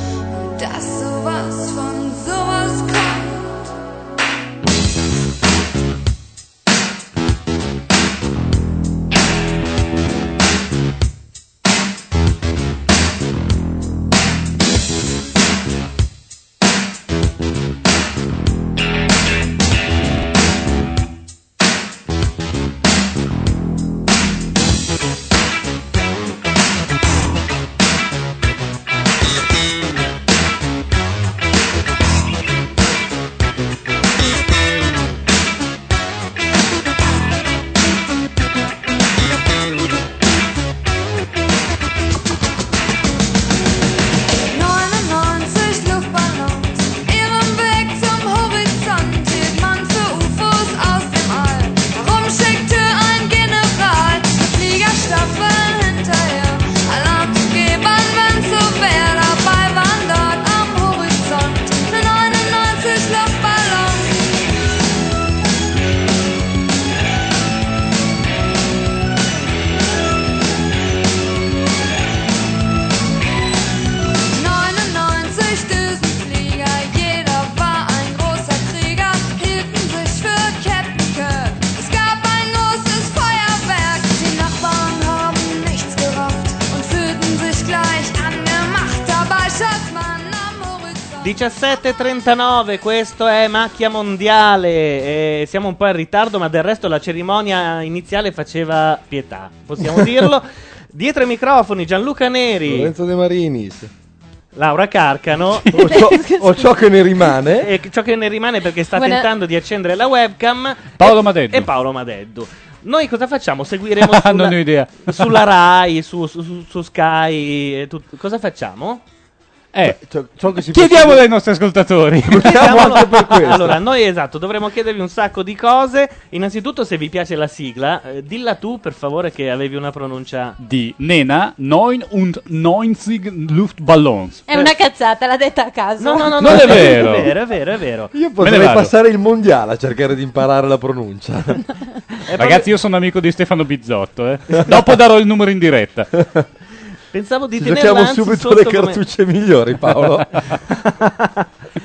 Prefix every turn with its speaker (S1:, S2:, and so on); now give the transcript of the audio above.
S1: dass sowas von sowas kommt. Luftballons, ihren Weg zum Horizont hielt man für UFOs aus dem All. Warum schickte ein General Fliegerstaffeln hinterher? Alarm zu geben, wenn so wer dabei waren dort am Horizont. 99 Luftballons. jeder war ein großer Krieger, hielten sich für Captain Kirk. Es gab ein großes Feuerwerk, die Nachbarn haben nichts gerafft und fühlten sich gleich angemacht. Dabei schoss man am Horizont.
S2: 17.39, questo è Macchia Mondiale. eh, siamo un po' in ritardo, ma del resto la cerimonia iniziale faceva pietà, possiamo dirlo. Dietro ai microfoni Gianluca Neri.
S3: Lorenzo De Marinis.
S2: Laura Carcano.
S3: O ciò, o ciò che ne rimane.
S2: E ciò che ne rimane perché sta
S4: Buona-
S2: tentando di accendere la webcam.
S5: Paolo Madeddu.
S2: E Paolo Madeddu. Noi cosa facciamo? Seguiremo sulla,
S5: Non ho idea.
S2: sulla Rai, su, su- su- su Sky. e tut- cosa facciamo?
S5: Eh,
S3: si
S5: chiediamolo ai nostri ascoltatori.
S2: Chiediamolo- Allora, noi esatto, dovremmo chiedervi un sacco di cose. Innanzitutto, se vi piace la sigla, eh, dilla tu per favore che avevi una pronuncia.
S5: Di Nena 9 und 90 Luftballons.
S4: È una cazzata, l'ha detta a caso.
S2: No, no, no,
S5: Non
S2: no,
S5: è vero.
S2: È vero, è vero, è vero. Eh,
S3: Io
S5: Me ne
S3: potrei
S5: vado.
S3: passare il mondiale a cercare di imparare la pronuncia.
S2: Eh,
S5: Ragazzi, io sono amico di Stefano Bizzotto. eh. Dopo darò il numero in diretta.
S2: Pensavo di
S3: Ci
S2: tenerla
S3: giochiamo
S2: anzi
S3: subito
S2: sotto
S3: le
S2: come-
S3: cartucce migliori, Paolo.